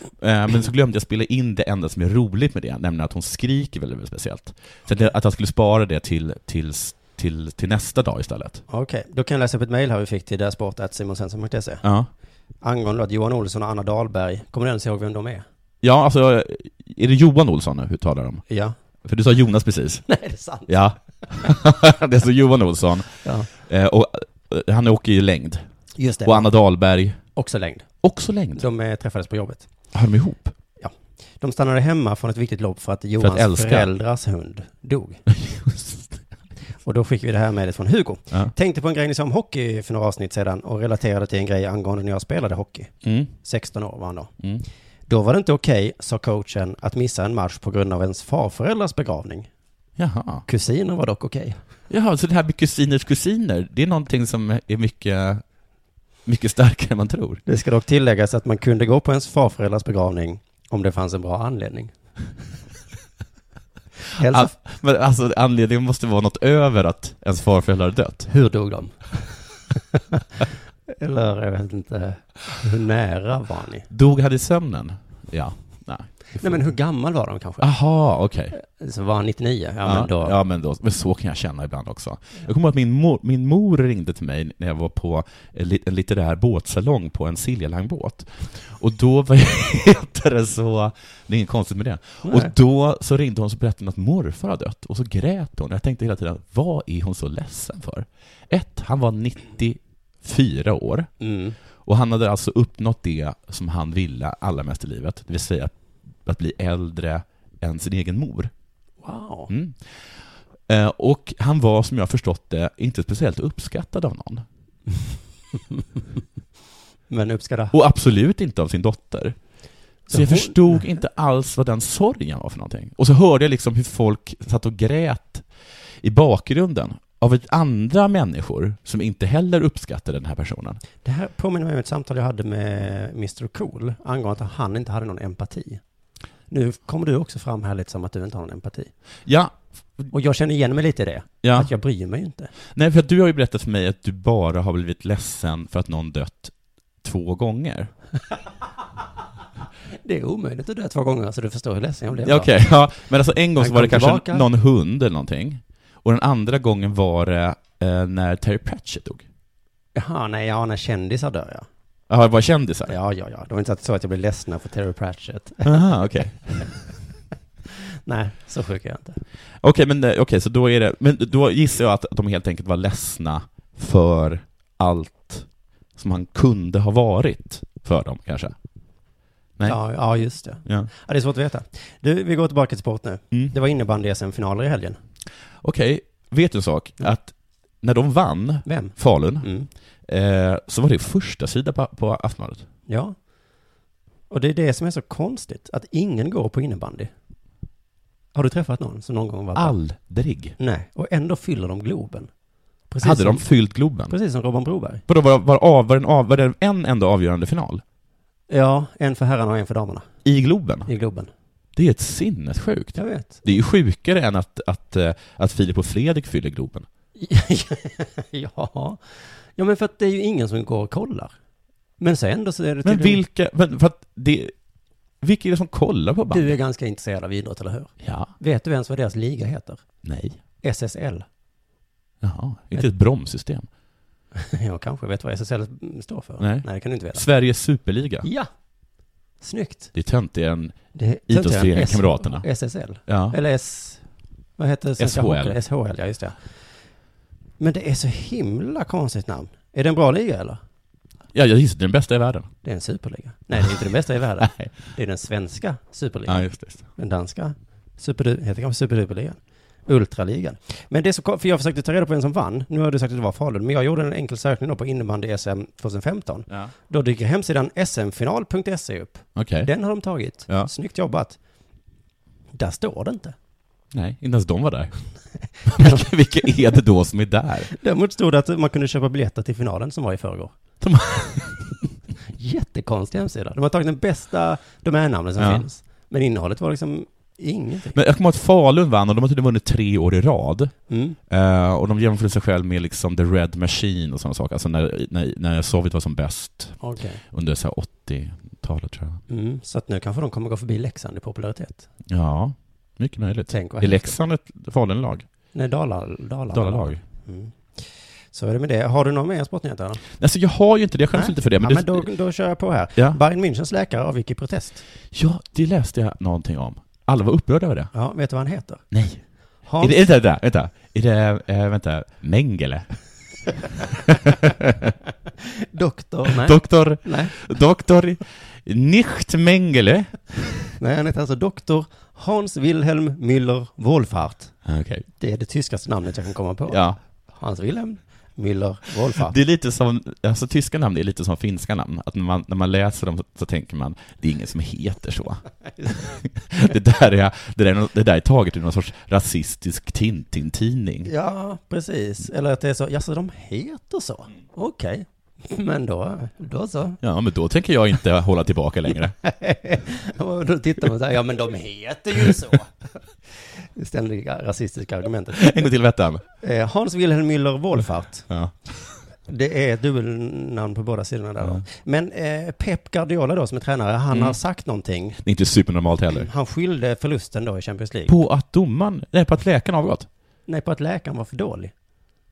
Eh, Men så glömde jag spela in det enda som är roligt med det, nämligen att hon skriker väldigt, väldigt speciellt. Så att, jag- att jag skulle spara det till, till, till, till nästa dag istället. Okej, då kan jag läsa upp ett mejl här vi fick till därsport.simonsvensson.se Ja, angående att Johan Olsson och Anna Dahlberg, kommer du ens ihåg vem de är? ja alltså, är det Johan Olsson nu hur talar om? Ja. För du sa Jonas precis. Nej, det är sant. Ja. det är så Johan Olsson. Ja. Eh, Och eh, han åker ju längd. Just det. Och Anna Mm. Dahlberg, Också längd. också längd. De eh, träffades på jobbet. Hör de ihop? De stannade hemma från ett viktigt lopp för att Johans älska. föräldrars hund dog. Och då skickade vi det här mejlet från Hugo. Ja. Tänkte på en grej ni sa om hockey för några avsnitt sedan och relaterade till en grej angående när jag spelade hockey. Mm. 16 år var han då. Mm. Då var det inte okej, sa coachen, att missa en match på grund av ens farföräldrars begravning. Jaha. Kusiner var dock okej. Jaha, så det här med kusiners kusiner, det är någonting som är mycket mycket starkare än man tror. Det ska dock tilläggas att man kunde gå på ens farföräldrars begravning om det fanns en bra anledning. Hälsa. Ah, Men alltså anledningen måste vara något över att ens farföräldrar har dött. Hur dog de? Eller jag vet inte, hur nära var ni? Dog han i sömnen? Ja. Nej. Nej men hur gammal var de kanske? Aha, okej. Så var han 99? Ja, men då. Ah. ja men då, men så kan jag känna ibland också. Jag kommer ihåg att min mor, min mor ringde till mig när jag var på en lit- en litterär båtsalong på en Siljalangbåt. Och då var jag det så, det är inget konstigt med det. Nej. Och då så ringde hon och så berättade hon att morfar har dött. Och så grät hon. Jag tänkte hela tiden, vad är hon så ledsen för? Ett, han var 94 år. Mm. Och han hade alltså uppnått det som han ville allra mest i livet, det vill säga att bli äldre än sin egen mor. Wow. Mm. Eh, Och han var, som jag har förstått det, inte speciellt uppskattad av någon. Men uppskatta. Och absolut inte av sin dotter. Så Så jag hon- förstod inte alls vad den sorgen var för någonting. Och så hörde jag liksom hur folk satt och grät i bakgrunden av ett andra människor som inte heller uppskattade den här personen. Det här påminner mig om ett samtal jag hade med Mr Cool angående att han inte hade någon empati. Nu kommer du också fram här lite som att du inte har någon empati. Ja, Och jag känner igen mig lite i det. Ja. Att jag bryr mig ju inte. Nej, för att du har ju berättat för mig att du bara har blivit ledsen för att någon dött två gånger. Det är omöjligt att dö två gånger så du förstår hur ledsen jag blev. Ja, Okej, ja. Men alltså en gång Han så var det kom kanske tillbaka. någon hund eller någonting. Och den andra gången var det eh, när Terry Pratchett dog. Jaha, nej, ja, när kändisar dör ja. Ja, det var kändisar. Ja, ja, ja. Det var inte så att jag blev ledsen för Terry Pratchett. Aha, okej. nej, så sjuk är jag inte. Okej, men eh, okej, så då är det, men då gissar jag att de helt enkelt var ledsna för allt som han kunde ha varit för dem kanske. Nej? Ja, ja, just det. Ja. Ja, det är svårt att veta. Du, vi går tillbaka till sport nu. Det var innebandy-SM-finaler i helgen. Mm. Okej, vet du en sak? Att när de vann Vem? Mm. Falun, eh, så var det första sida på, på Aftonbladet. Ja. Och det är det som är så konstigt, att ingen går på innebandy. Har du träffat någon som någon gång var på? Aldrig. Nej, och ändå fyller de Globen. Precis Hade som, de fyllt Globen? Precis som Robban Broberg. Vadå, var, var, av, var, den av, var det en enda avgörande final? Ja, en för herrarna och en för damerna. I Globen? I Globen. Det är ett sinnessjukt. Jag vet. Det är ju sjukare än att, att, eh, att Filip och Fredrik fyller Globen. ja. Ja, men för att det är ju ingen som går och kollar. Men så ändå så är det Men tydligen- vilka, men för att det, vilka är det som kollar på bandy? Du är ganska intresserad av idrott, eller hur? Ja. Vet du ens vad deras liga heter? Nej. SSL. Jaha, inte ett bromssystem. Jag kanske vet vad SSL står för. Nej. Nej, det kan du inte veta. Sveriges superliga. Ja! Snyggt. Det är töntigare än Det är idrottsföreningen S- Kamraterna. SSL. Ja. Eller S... Vad heter Svenska SHL. Hockey- SHL, ja just det. Men det är så himla konstigt namn. Är det en bra liga eller? Ja, jag gissar att det är den bästa i världen. Det är en superliga. Nej, det är inte den bästa i världen. Nej. Det är den svenska superligan. Ja, just det. just det. Den danska superdu- heter kanske superduperligan. Ultraligan. Men det är så ko- för jag försökte ta reda på vem som vann. Nu har du sagt att det var Falun, men jag gjorde en enkel sökning då på innebandy-SM 2015. Ja. Då dyker hemsidan smfinal.se E upp. Okej. Den har de tagit. Ja. Snyggt jobbat. Där står det inte. Nej, inte ens de var där. vilka, vilka är det då som är där? Däremot stod det att man kunde köpa biljetter till finalen som var i förrgår. De- Jättekonstig hemsida. De har tagit den bästa domännamnen som Ja. finns. Men innehållet var liksom ingenting. Men jag kommer ihåg att Falun vann och de har tydligen vunnit tre år i rad. Mm. Eh, och de jämförde sig själv med liksom The Red Machine och sådana saker, alltså när, när, när Sovjet var som bäst Okej. under så här 80-talet tror jag. Mm. Så att nu kanske de kommer gå förbi Leksand i popularitet. Ja, mycket möjligt. Tänk vad Är hemskt. Leksand ett Falun-lag? Nej, Dalar, Dalar, Dalalag? Mm. Så är det med det. Har du någon mer sportnyhet? Anna? Alltså jag har ju inte det, jag skäms lite för det. Men, ja, men det, då, då kör jag på här. Ja. Bayern Münchens läkare avgick i protest. ja, det läste jag någonting om. Alla var upprörda över det. Ja, vet du vad han heter? Nej. Hans... Är det, vänta, vänta, vänta. Är det, eh, vänta, Mengele? Doktor? Nej. Doktor, Nej. doktor Nicht Mengele? Nej, han heter alltså doktor Hans Wilhelm Müller Wohlfahrt. Okej. Det är det tyskaste namnet jag kan komma på. Ja. Hans Wilhelm Müller Wohlfahrt. Det är lite som, alltså tyska namn är lite som finska namn, att när man, när man läser dem så, så tänker man, det är ingen som heter så. det, där är, det, där är, nå- det där är taget ur någon sorts rasistisk Tintin-tidning. Ja, precis. Eller att det är så, jaså de heter så? Okej. Men då, då så. Ja, men då tänker jag inte hålla tillbaka längre. Och då tittar man så här, ja men de heter ju så. Det Ständiga rasistiska argumentet. En gång till Vettan. Eh, Hans Wilhelm Müller Wolfart. Ja. Det är ett dubbelnamn på båda sidorna där då. Men eh, Pep Guardiola då som är tränare, han Mm. har sagt någonting. Det är inte supernormalt heller. Han skyllde förlusten då i Champions League. På att domaren, nej på att läkaren avgått. Nej, på att läkaren var för dålig.